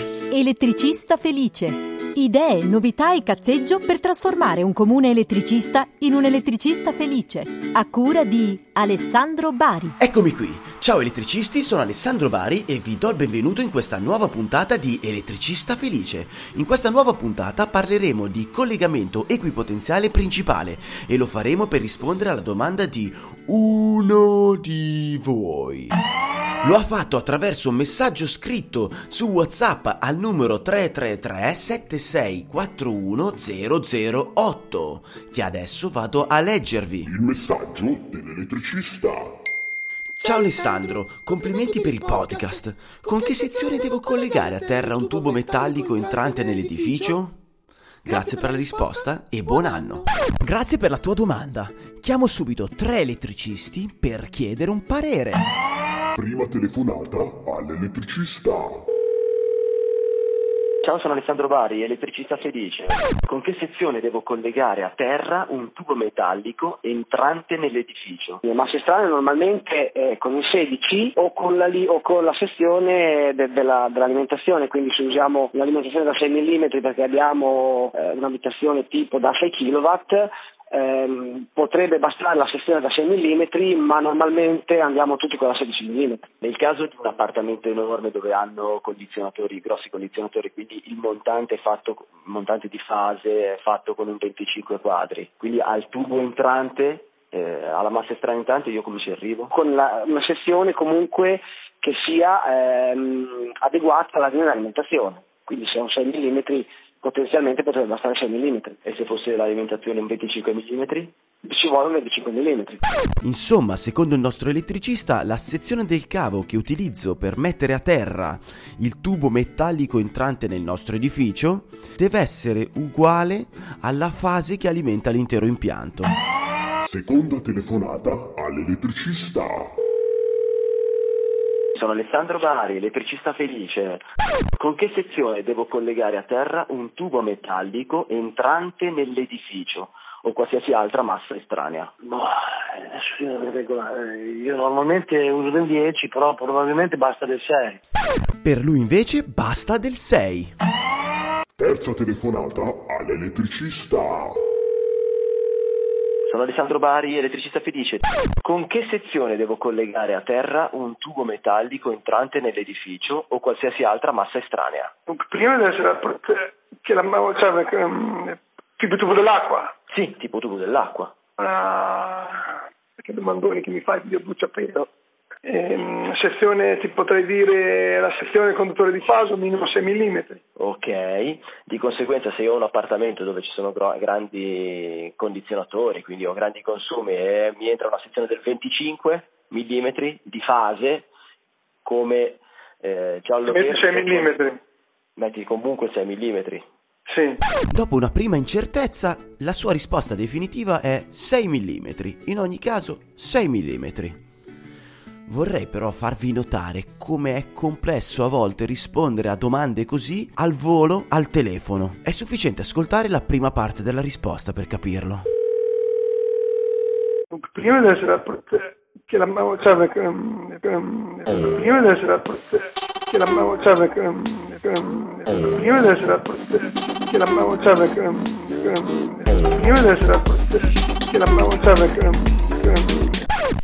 Elettricista felice. Idee, novità e cazzeggio per trasformare un comune elettricista in un elettricista felice. A cura di Alessandro Bari. Eccomi qui. Ciao elettricisti, sono Alessandro Bari e vi do il benvenuto in questa nuova puntata di Elettricista Felice. In questa nuova puntata parleremo di collegamento equipotenziale principale e lo faremo per rispondere alla domanda di uno di voi. Lo ha fatto attraverso un messaggio scritto su WhatsApp al numero 333 7641 008 che adesso vado a leggervi. Il messaggio dell'elettricista. Ciao Alessandro, complimenti per il podcast. Con che sezione devo collegare a terra un tubo metallico entrante nell'edificio? Grazie per la risposta e buon anno. Grazie per la tua domanda. Chiamo subito tre elettricisti per chiedere un parere. Prima telefonata all'elettricista. Ciao, sono Alessandro Bari, elettricista felice. Con che sezione devo collegare a terra un tubo metallico entrante nell'edificio? Le masse strane normalmente eh, con il 16 o con la, li- o con la sezione de- della- dell'alimentazione, quindi se usiamo un'alimentazione da 6 mm perché abbiamo eh, un'abitazione tipo da 6 kW, ehm, potrebbe bastare la sezione da 6 mm, ma normalmente andiamo tutti con la 16 mm. Nel caso di un appartamento enorme dove hanno condizionatori, grossi condizionatori, quindi il montante, fatto, montante di fase è fatto con un 25 quadri, quindi al tubo entrante, eh, alla massa estrana entrante io come ci arrivo? Con la- una sezione comunque che sia ehm, adeguata alla linea di alimentazione, quindi se è un 6 mm potenzialmente potrebbe bastare 6 mm, E se fosse l'alimentazione un 25 mm? ci vuole un 25 mm. Insomma, secondo il nostro elettricista, la sezione del cavo che utilizzo per mettere a terra il tubo metallico entrante nel nostro edificio deve essere uguale alla fase che alimenta l'intero impianto. Seconda telefonata all'elettricista. Sono Alessandro Bari, elettricista felice. Con che sezione devo collegare a terra un tubo metallico entrante nell'edificio o qualsiasi altra massa estranea? Boh. Io normalmente uso del 10, però probabilmente basta del 6. Per lui invece basta del 6. Terza telefonata all'elettricista. Sono Alessandro Bari, elettricista felice. Con che sezione devo collegare a terra un tubo metallico entrante nell'edificio o qualsiasi altra massa estranea? Prima deve essere la- che la cioè, mm, tipo tubo dell'acqua. Sì, tipo tubo dell'acqua. Ah, che domandoni che mi fai di bruciapelo. Ehm, sezione, ti potrei dire la sezione del conduttore di faso minimo 6 mm. Ok, di conseguenza se io ho un appartamento dove ci sono gro- grandi condizionatori, quindi ho grandi consumi e mi entra una sezione del 25 mm di fase come eh, giallo Metti 6 mm. metti comunque 6 mm. Sì. Dopo una prima incertezza, la sua risposta definitiva è 6 mm. In ogni caso, 6 mm. Vorrei però farvi notare come è complesso a volte rispondere a domande così al volo al telefono. È sufficiente ascoltare la prima parte della risposta per capirlo. Prima deve essere che la cioè, perché, mm, mm, prima deve essere che la cioè, perché, mm, mm, prima deve essere che la cioè, perché, mm, prima deve essere che la cioè, perché, mm,